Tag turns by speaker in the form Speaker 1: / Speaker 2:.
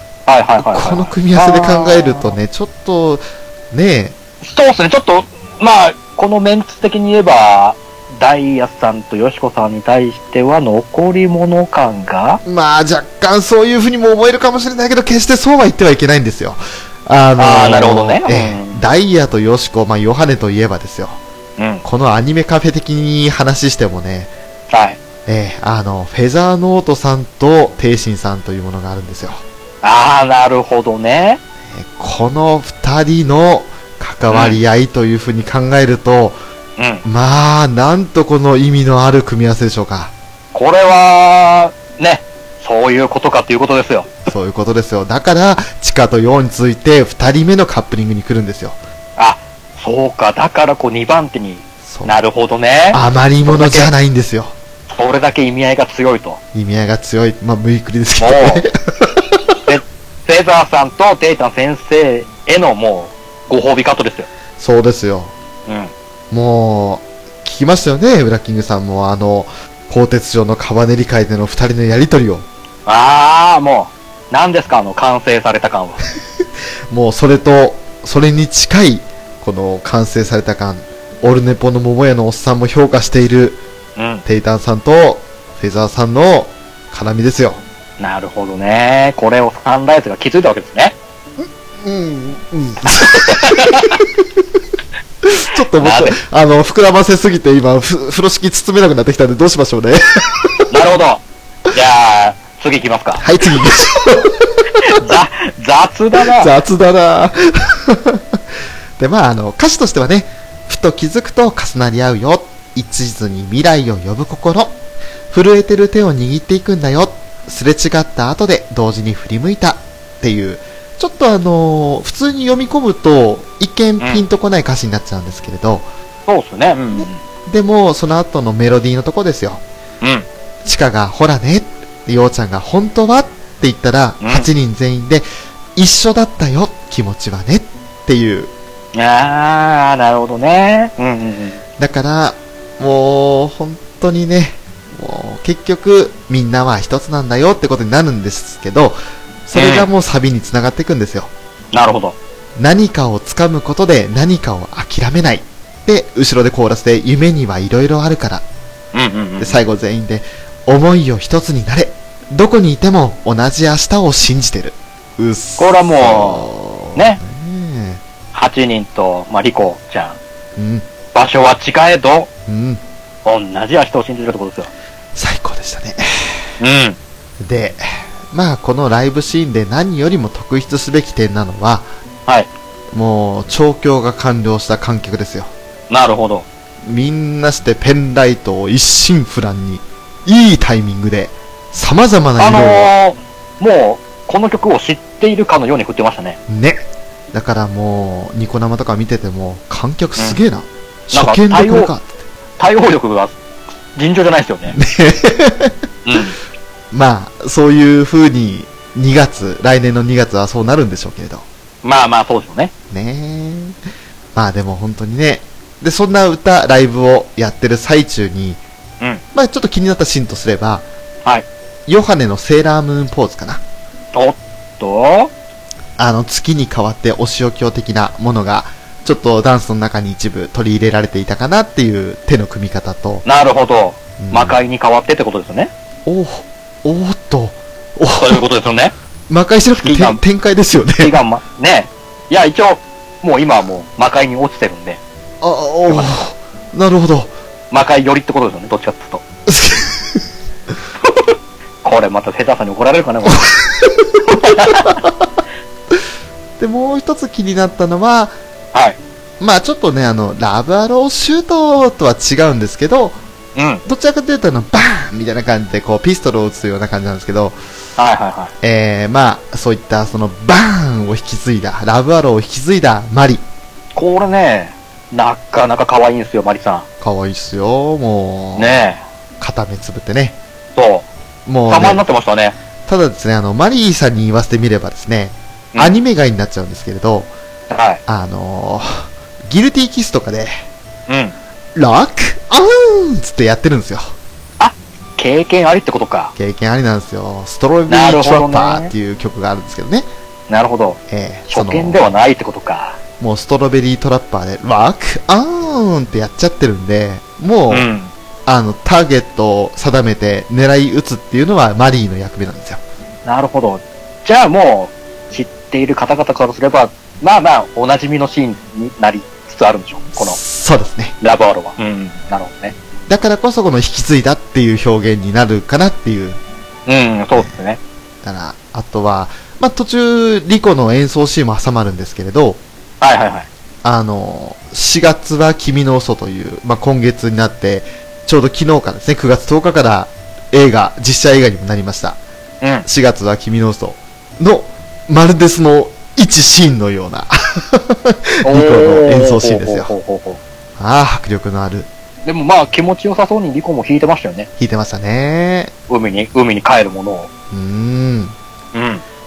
Speaker 1: はいはいはい、はい。
Speaker 2: この組み合わせで考えるとね、ちょっと、ね
Speaker 1: あー。そうっすね。ちょっと、まあ、このメンツ的に言えば、ダイヤさんとヨシコさんに対しては残り物感が、
Speaker 2: まあ若干そういうふうにも思えるかもしれないけど、決してそうは言ってはいけないんですよ。あの
Speaker 1: あーなるほどね
Speaker 2: ええ
Speaker 1: うん
Speaker 2: ダイヤとヨシコ、まあヨハネといえばですよ。
Speaker 1: うん。
Speaker 2: このアニメカフェ的に話してもね、
Speaker 1: はい。
Speaker 2: ええあの、フェザーノートさんとテイシンさんというものがあるんですよ。
Speaker 1: ああ、なるほどね。
Speaker 2: えこの二人の関わり合いというふうに考えると、
Speaker 1: うん。
Speaker 2: まあ、なんとこの意味のある組み合わせでしょうか。
Speaker 1: これは、ね、そういうことかということですよ。
Speaker 2: そういうことですよ。だから、チカとヨウについて二人目のカップリングに来るんですよ。
Speaker 1: あ、そうか。だから、こう、2番手に
Speaker 2: そう。
Speaker 1: なるほどね。
Speaker 2: 余り物じゃないんですよ。
Speaker 1: それだけ意味合いが強いと。
Speaker 2: 意味合いが強い。まあ、無理くりですけ
Speaker 1: も
Speaker 2: ど
Speaker 1: う
Speaker 2: ね。、
Speaker 1: フェフェザーさんとデータ先生へのもう、ご褒美カットですよ。
Speaker 2: そうですよ。
Speaker 1: うん。
Speaker 2: もう、聞きましたよね、ウラキングさんも、あの、鋼鉄城のカバネリ会での二人のやりとりを。
Speaker 1: ああ、もう、何ですか、あの、完成された 感は。
Speaker 2: もうそれと、それに近い、この完成された感、オルネポの桃屋のおっさんも評価している、
Speaker 1: うん。
Speaker 2: テイタンさんと、フェザーさんの絡みですよ。
Speaker 1: なるほどね。これをサンライズが気づいたわけです ね。
Speaker 2: うん、うん。 ちょっと僕
Speaker 1: なべ、
Speaker 2: あの、膨らませすぎて今、ふ風呂敷包めなくなってきたんでどうしましょうね。
Speaker 1: なるほど。じゃあ、次行きますか。
Speaker 2: はい、次行きましょう。
Speaker 1: ざ、雑だな。
Speaker 2: 雑だな で、まあ、あの、歌詞としてはね、ふと気づくと重なり合うよ。一途に未来を呼ぶ心。震えてる手を握っていくんだよ。すれ違った後で同時に振り向いた。っていう、ちょっとあのー普通に読み込むと、一見ピンとこない歌詞になっちゃうんですけれど、
Speaker 1: そうっすね。うん。うん。
Speaker 2: でも、その後のメロディーのとこですよ。
Speaker 1: うん。
Speaker 2: チカが、ほらね、ようちゃんが、本当はって言ったら、
Speaker 1: うん
Speaker 2: 8人全員で、一緒だったよ、気持ちはね、っていう。
Speaker 1: ああ、なるほどね。うんうんうん。
Speaker 2: だから、もう、本当にね、もう、結局、みんなは一つなんだよってことになるんですけど、それがもうサビに繋がっていくんですよ。
Speaker 1: なるほど。
Speaker 2: 何かを掴むことで何かを諦めない。で、後ろでコーラスで、夢にはいろいろあるから、
Speaker 1: うんうんうん
Speaker 2: で。最後全員で「思いを一つになれどこにいても同じ明日を信じてる」うっそ
Speaker 1: これはもうね
Speaker 2: ね
Speaker 1: 8人と、まあ、リコちゃん。
Speaker 2: えうん
Speaker 1: 場所は違えど、
Speaker 2: うん
Speaker 1: 同じ足を信じるってことですよ。
Speaker 2: 最高でしたね
Speaker 1: うん。
Speaker 2: でまあこのライブシーンで何よりも特筆すべき点なのは
Speaker 1: はい。
Speaker 2: もう、調教が完了した観客ですよ。
Speaker 1: なるほど。
Speaker 2: みんなしてペンライトを一心不乱に、いいタイミングで、様々な
Speaker 1: あ
Speaker 2: 色を、
Speaker 1: のー、もう、この曲を知っているかのように振ってましたね。
Speaker 2: ね。だからもう、ニコ生とか見てても、観客すげえな。
Speaker 1: なんか
Speaker 2: 初見でこれか。
Speaker 1: 対応力が尋常じゃないですよね。う
Speaker 2: まあ、そういう風に、2月、来年の2月はそうなるんでしょうけれど。
Speaker 1: ん。まあまあ、そうですよね。
Speaker 2: ねえ。まあでも本当にね。で、そんな歌、ライブをやってる最中に、
Speaker 1: うん
Speaker 2: まあちょっと気になったシーンとすれば、
Speaker 1: はい。
Speaker 2: ヨハネのセーラームーンポーズかな。
Speaker 1: おっと、
Speaker 2: あの、月に代わってお仕置きを的なものが、ちょっとダンスの中に一部取り入れられていたかなっていう手の組み方と、
Speaker 1: なるほど。
Speaker 2: うん
Speaker 1: 魔界に変わってってことですよね。
Speaker 2: おおおーっと、お
Speaker 1: そういうことですよね。
Speaker 2: 魔界しなくて
Speaker 1: いいな
Speaker 2: 展展開ですよね。
Speaker 1: 手がま、ねいや、一応、もう今はもう魔界に落ちてるんで、
Speaker 2: あ、おおなるほど。
Speaker 1: 魔界寄りってことですよね、どっちかっていうと。これまたセタさんに怒られるか な、これ
Speaker 2: で、もう一つ気になったのは、
Speaker 1: はい。
Speaker 2: まあちょっとね、あの、ラブアローシュートとは違うんですけど、
Speaker 1: うん。はい
Speaker 2: どちらかというとあの、バーンみたいな感じで、こう、ピストルを撃つような感じなんですけど、
Speaker 1: はいは
Speaker 2: えー、まあそういったその、バーンを引き継いだ、ラブアローを引き継いだマリ。
Speaker 1: い。これね、なかなか可愛いんですよ、マリさ
Speaker 2: 可愛いっすよ、もう。。
Speaker 1: ん。ね
Speaker 2: 片目つぶってね。
Speaker 1: え。そ
Speaker 2: も
Speaker 1: う。
Speaker 2: う、
Speaker 1: 様に
Speaker 2: ね、
Speaker 1: なってましたね。
Speaker 2: ただですね、あの、マリーさんに言わせてみればですね、
Speaker 1: うん
Speaker 2: アニメ外になっちゃうんですけれど、
Speaker 1: はい。
Speaker 2: あのー、ギルティーキスとかで、
Speaker 1: うん。
Speaker 2: ロックオンつってやってるんですよ。
Speaker 1: 経験ありってことか。
Speaker 2: 経験ありなんですよ。ストロベリ
Speaker 1: なる
Speaker 2: ー・
Speaker 1: ほ
Speaker 2: ト
Speaker 1: ど
Speaker 2: ラ
Speaker 1: ね
Speaker 2: ッパーっていう曲があるんですけどね。
Speaker 1: なるほど。
Speaker 2: えー
Speaker 1: 初見ではないってことか。
Speaker 2: もうストロベリートラッパーで、ロックオンってやっちゃってるんで、もう、
Speaker 1: うん。
Speaker 2: あの、ターゲットを定めて狙い撃つっていうのはマリーの役目なんですよ。
Speaker 1: なるほど。じゃあもう、知っている方々からすれば、まあまあ、おなじみのシーンになりつつあるんでしょう。この
Speaker 2: そうですね。
Speaker 1: ラブアロは。うん。なるほどね。
Speaker 2: だからこそこの引き継いだっていう表現になるかなっていう。
Speaker 1: うん、そうですね。
Speaker 2: だから、あとは、まあ、途中、リコの演奏シーンも挟まるんですけれど、
Speaker 1: はいはいはい。
Speaker 2: あの、4月は君の嘘という、まあ、今月になって、ちょうど昨日からですね、9月10日から映画、実写映画にもなりました。
Speaker 1: うん。
Speaker 2: 4月は君の嘘の、まるでその、一シーンのような、ニコの演奏シーンですよ
Speaker 1: ほうほうほうほ
Speaker 2: ああ、迫力のある、
Speaker 1: うでもまあ、気持ちよさそうにリコも弾いてましたよね。
Speaker 2: 弾いてましたね。
Speaker 1: 海に、海に帰るものを。
Speaker 2: うーん。
Speaker 1: うん。